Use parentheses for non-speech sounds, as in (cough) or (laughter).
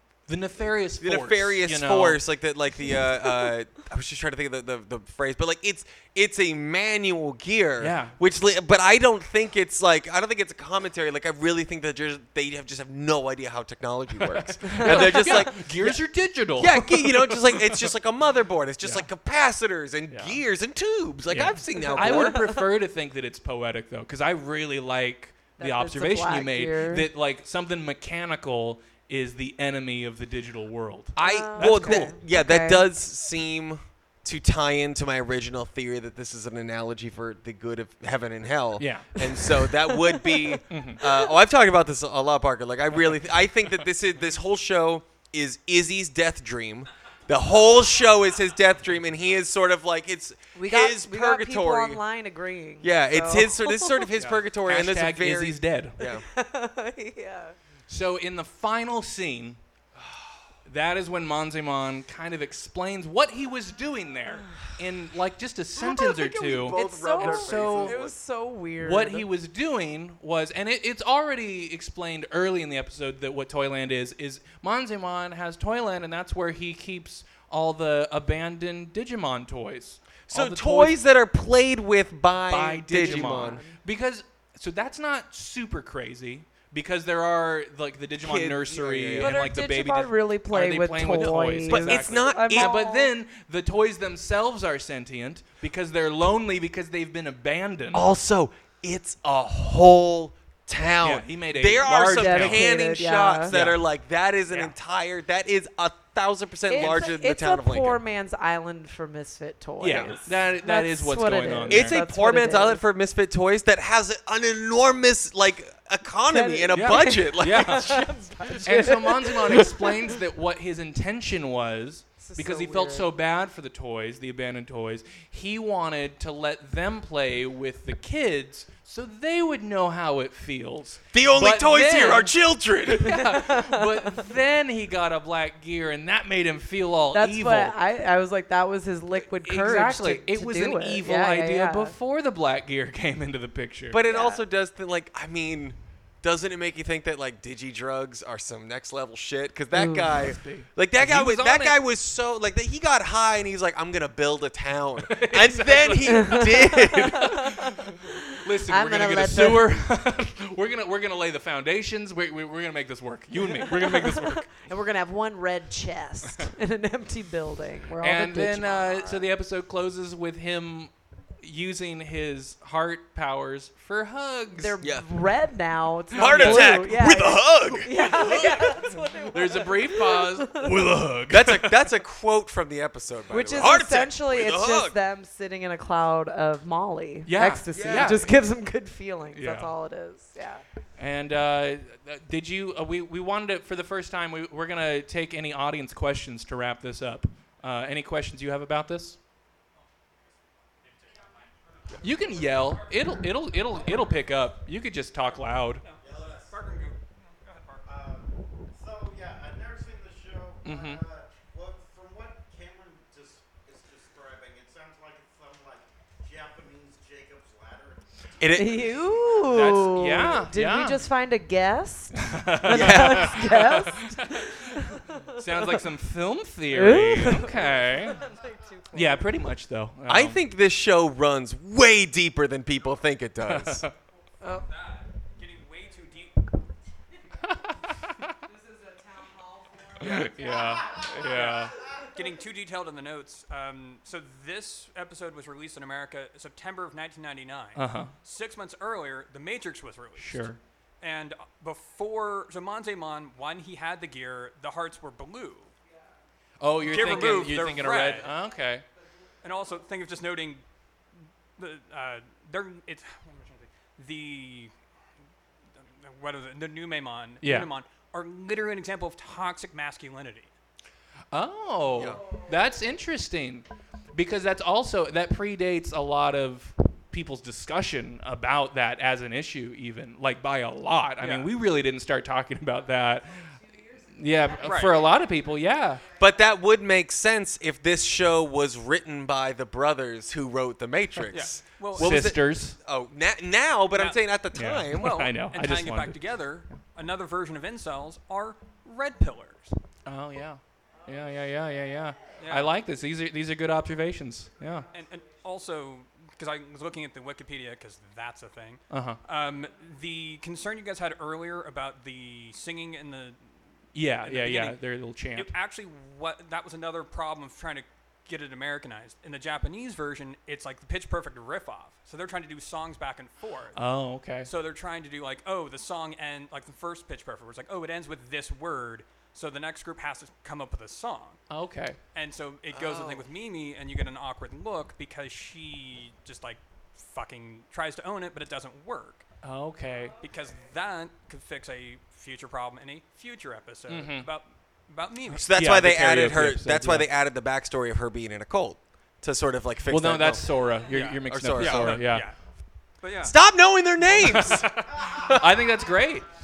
The nefarious the force. nefarious you know? force, like that, like the. Uh, uh, I was just trying to think of the, the, the phrase, but like it's it's a manual gear. Yeah. Which, li- but I don't think it's like I don't think it's a commentary. Like I really think that just, they have just have no idea how technology (laughs) works, and they're just Yeah, like. gears are digital. Yeah, ge- you know, just like it's just like a motherboard. It's just Yeah. like capacitors and Yeah. gears and tubes. Like Yeah. I've seen that. I would before. (laughs) prefer to think that it's poetic though, because I really like That the it's a observation you black made gear. that like something mechanical is the enemy of the digital world. I Uh, That's well, cool. that- yeah, Okay. that does seem to tie into my original theory that this is an analogy for the good of heaven and hell. Yeah. and so that would (laughs) be. uh, oh, I've talked about this a lot, Parker. Like I really, I think that this is this whole show is Izzy's death dream. The whole show is his death dream, and he is sort of like it's we got, his we got people purgatory. online agreeing. yeah, it's so- his. sort- This is sort of (laughs) his purgatory, and there's a Hashtag very (laughs) Izzy's dead. yeah. (laughs) yeah. So in the final scene, that is when Monzimon kind of explains what he was doing there in like just a (laughs) sentence or think it was two. both It's rubbed so, our faces. it was so weird. What he was doing was, and it, it's already explained early in the episode that what Toyland is is Monzimon has Toyland, and that's where he keeps all the abandoned Digimon toys. So All the toys, that are played with by, by Digimon. Digimon. Because so that's not super crazy because there are like the Digimon Kid- nursery yeah, yeah, yeah. and But are like the baby. Digimon Dig- really play are they with playing with toys? toys? But it's Exactly. not- I'm it- all- But then the toys themselves are sentient because they're lonely because they've been abandoned. Also, it's a whole town. Yeah, he made a there are large some town. panning Dedicated, yeah. shots that Yeah. are like that is an Yeah. entire that is a thousand percent it's, larger than the it's town a of Lincoln. poor man's island for misfit toys. Yeah, that- that That's is what's what it going on is. there. It's That's a poor what it man's outlet is. for misfit toys that has an enormous like economy That- and a Yeah. budget. Like, (laughs) yeah. (laughs) and so Monzimon explains that what his intention was This is because so he felt weird. so bad for the toys, the abandoned toys, he wanted to let them play with the kids so they would know how it feels. the only But toys here then- are children. (laughs) (laughs) but then he got a black gear, and that made him feel all That's evil. what I, I was like. That was his liquid courage. exactly. to- it to was do an it. evil Yeah, yeah, idea yeah. before the black gear (laughs) came into the picture. (laughs) but it Yeah. also does think like I mean, doesn't it make you think that like digi drugs are some next level shit? Because that Ooh. guy, Must be. like that He guy was was that on it. guy was so like that he got high and he's like I'm gonna build a town, and then (laughs) he did. listen, I'm we're gonna, gonna get a sewer. let (laughs) (laughs) we're gonna we're gonna lay the foundations. We're, we're gonna make this work. You and me. We're gonna make (laughs) this work. And we're gonna have one red chest (laughs) in an empty building. Where all and the then Digimon uh, so are. the episode closes with him using his heart powers for hugs. they're Yeah. red now. It's not Heart blue. attack (laughs) Yeah, with a yeah. hug. (laughs) Yeah, yeah, that's what it (laughs) was. There's a brief (laughs) pause. With a hug. That's a that's a quote from the episode. By Which the is way. (laughs) Heart attack essentially with a it's hug. just them sitting in a cloud of Molly Yeah, ecstasy. yeah. It just gives them good feelings. That's Yeah. all it is. Yeah. And uh, th- did you? Uh, we we wanted to for the first time. We we're gonna take any audience questions to wrap this up. Uh, any questions you have about this? You can yell. It'll it'll it'll it'll pick up. You could just talk loud. Um, so yeah, I've never seen the show. Mhm. Uh, well, from what Cameron just is describing, it sounds like it's some like Japanese Jacob's Ladder. It, it- Ooh. yeah, Did yeah. we just find (laughs) a guest? (laughs) yeah. guest? Sounds like some film theory. okay. Yeah, pretty much though. I Um, think this show runs way deeper than people think it (laughs) does. Oh. getting way too deep. yeah, yeah. Getting too detailed in the notes. Um, so this episode was released in America September of 1999. Uh huh. Six months earlier, The Matrix was released. Sure. And before, so Monzemon, when he had the gear, the hearts were blue. Oh, you're Get thinking removed, you're they're thinking of red. red. Oh, okay. And also, think of just noting the uh, they're it's what am I trying to say? the what is it? The Numemon, Yeah. Numemon are literally an example of toxic masculinity. Oh, that's interesting because that's also that predates a lot of people's discussion about that as an issue, even like by a lot. I Yeah. mean, we really didn't start talking about that. Yeah, Right. for a lot of people, yeah. But that would make sense if this show was written by the brothers who wrote The Matrix. Yeah. Well- What was it? Sisters. Oh, na- now, but I'm Now- saying at the Yeah. (laughs) time. Well, I know, I And tying just it wanted- back together, another version of incels are red pillars. Oh yeah. yeah, yeah, yeah, yeah, yeah, Yeah. I like this. These are these are good observations. Yeah. And, and also, because I was looking at the Wikipedia, because that's a thing. Uh huh. Um, the concern you guys had earlier about the singing in the Yeah, In the yeah, yeah. beginning- They're a little it champ. actually what that was another problem of trying to get it Americanized. In the Japanese version, it's like the pitch perfect riff off. So they're trying to do songs back and forth. Oh, okay. So they're trying to do like, oh, the song end like the first pitch perfect was like, oh, it ends with this word. So the next group has to come up with a song. Okay. And so it goes I think with Mimi, and you get an awkward look because she just like fucking tries to own it, but it doesn't work Okay. because that could fix a future problem in a future episode Mm-hmm. about about Mimi. So that's Yeah, why the they added karaoke her. episode, that's why yeah. they added the backstory of her being in a cult to sort of like fix. Well, that no, that's note. Sora. You're, Yeah. you're Or mixing Sora, up Sora, Sora. Yeah. But yeah, Stop knowing (laughs) their names. I think that's great.